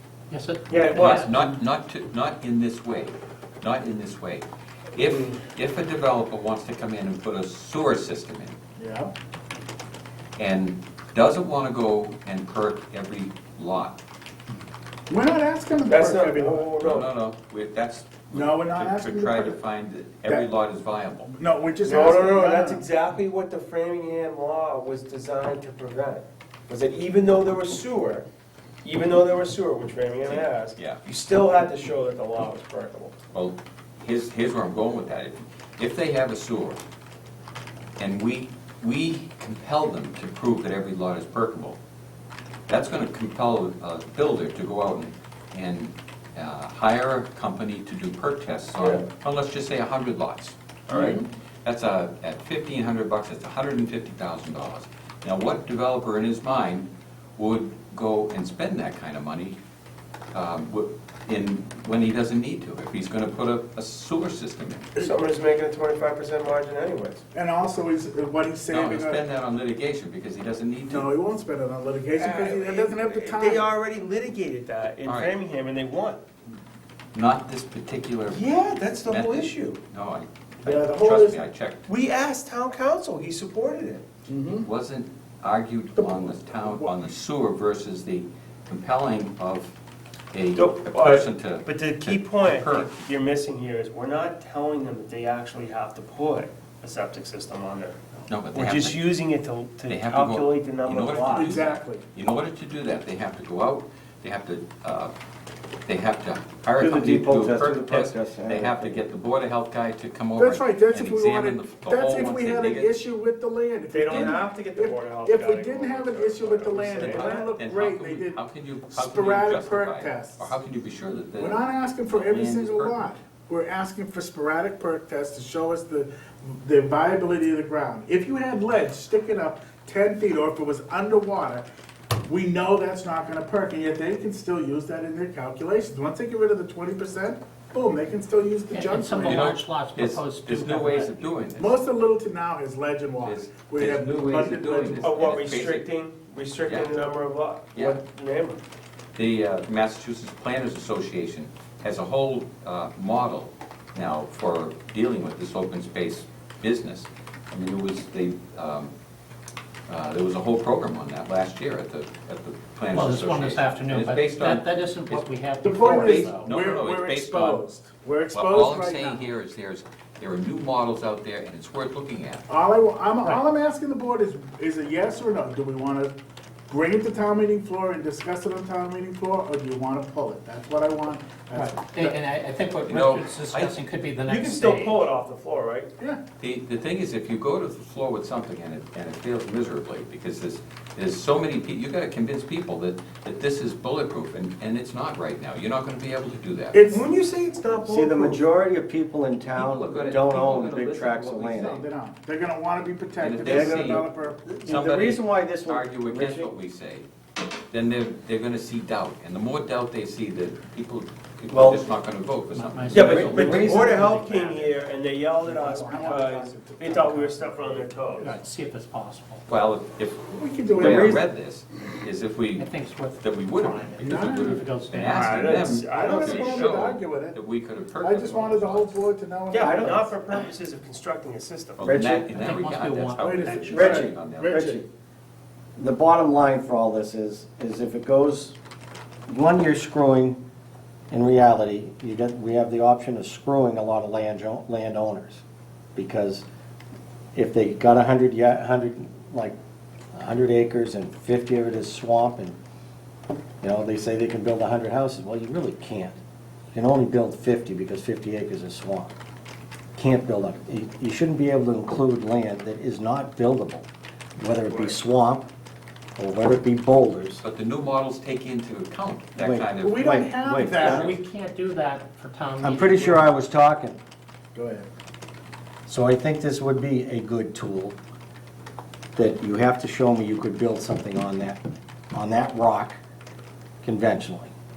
Yes, it, Yeah, it was. Not, not to, not in this way, not in this way. If, if a developer wants to come in and put a sewer system in, Yeah. and doesn't want to go and perk every lot. We're not asking them. That's for not, every lot. oh, No, no, no, no, we- that's. No, we're not to- asking To you try for to it. find that every That- lot is viable. No, we're just no, asking. no, no, that's exactly what the Framingham law was designed to prevent. Was that even though there was sewer, even though there was sewer, which Framingham has, Yeah. you still had to show that the law was practicable. Well, Oh, here's, here's where I'm going with that. If- If they have a sewer, and we, we compel them to prove that every lot is perkable, that's gonna compel a builder to go out and, and uh, hire a company to do perk tests on, Yeah. on, let's just say a hundred lots, all right? Mm-hmm. That's a, at fifteen hundred bucks, that's hundred and fifty thousand dollars. Now, what developer in his mind would go and spend that kind of money um, w- in, when he doesn't need to, if he's gonna put a a sewer system in. Somebody's making a twenty-five percent margin anyways. And also, is what he's No, saving. he'll spend on- that on litigation because he doesn't need to. No, he won't spend it on litigation because he Uh, doesn't have the time. They already litigated that in All right. Framingham and they won. Not this particular. Yeah, that's the whole method. issue. No, I, I- Yeah, the whole trust is- me, I checked. We asked town council, he supported it. Mm-hmm. It Wasn't argued on the town, on the sewer versus the compelling of a No, a person to. But the key to- to point perk. you're missing here is we're not telling them that they actually have to put a septic system on there. No, but they We're have just to, using it to, They to have to go- calculate the in number of order to do lots. that- Exactly. in order to do that, they have to go out, they have to, uh, they have to hire Do a the company to depot do a test, do the perk perk test. test, yeah. They have to get the board of health guy to come over. That's right, that's and if we examine wanted, the- the that's hole if once we they had an dig it. issue with the land. If They we don't didn't- have to get the if- Board of Health If guy we to didn't come have an over. issue with the land, Then the how- land then looked how great, can they we- did. How can you, how can you sporadic perk justify it? tests. Or how can you be sure that the? We're not asking for every land is single perkable? lot. We're asking for sporadic perk tests to show us the, the viability of the ground. If you had ledge sticking up ten feet or if it was underwater, we know that's not gonna perk, and yet they can still use that in their calculations. Once they get rid of the twenty percent, boom, they can still use the And- junk. and some land. of You know, large lots there's- proposed There's to new have ways that. of doing this. Most of Littleton now is ledge and water. There's- We there's have new ways of abundant doing ledge. this. Oh, what, And it's basic. restricting, restricting the Yeah. number of lots? Yeah. What number? The uh, Massachusetts Planners Association has a whole uh, model now for dealing with this open space business. I mean, it was, they, um, uh, there was a whole program on that last year at the, at the Planners Association. well, there's one this And afternoon, it's but based on- that, that isn't what we have The point before us, is, based- though. no, we're, no, it's we're based on- exposed. We're Well, all exposed I'm saying right now. here is there's, there are new models out there and it's worth looking at. All I, wa- I'm, all I'm asking the board is, is a yes or no? Do we wanna bring it to town meeting floor and discuss it on town meeting floor, or do you wanna pull it? That's what I want. That's- Right. And and I, I think what You know, Richard's I- discussing could be the You next can stage. still pull it off the floor, right? Yeah, The, the thing is, if you go to the floor with something and it, and it fails miserably, because there's, there's so many people, you gotta convince people that, that this is bulletproof, and, and it's not right now, you're not gonna be able to do that. it's, When you say it's not See, the bulletproof, majority of people in People are town gonna- people don't are own gonna big listen tracts to of what we no, land. they don't. They're gonna wanna be And protected, if they're they gonna see- develop a. The Somebody reason why this was. argue against Richie, what we say, then they're, they're gonna see doubt, and the more doubt they see, that people, people Well- are just not gonna vote for My- my- something. yeah, The but, but the reason- Board of Health came here and they yelled at us because they thought we were stepping on their toes. Let's See if it's possible. Well, if, We can the do way I it. read this, is if we, I think it's worth. that we would trying have, it. because we would If it goes have been down. I asking don't- them, I don't to wanted to show argue with it. that we could have perked. I just wanted the whole board to know. Yeah, but not for purposes of constructing a system. Well, in that, in I that think once we regard, that's want- how. Wait a that's second. right Richie, on that. Richie, the bottom line for all this is, is if it goes, one, you're screwing, in reality, you get, we have the option of screwing a lot of land, landowners. Because if they got a hundred, yeah, hundred, like, a hundred acres and fifty of it is swamp and, you know, they say they can build a hundred houses, well, you really can't. You can only build fifty because fifty acres is swamp can't build up. You you shouldn't be able to include land that is not buildable, whether it be swamp or whether it be boulders. But the new models take into account that Wait. kind of. We don't Wait, have wait. that. We can't do that for town meeting. I'm pretty sure I was talking, Go ahead. so I think this would be a good tool, that you have to show me you could build something on that, on that rock conventionally.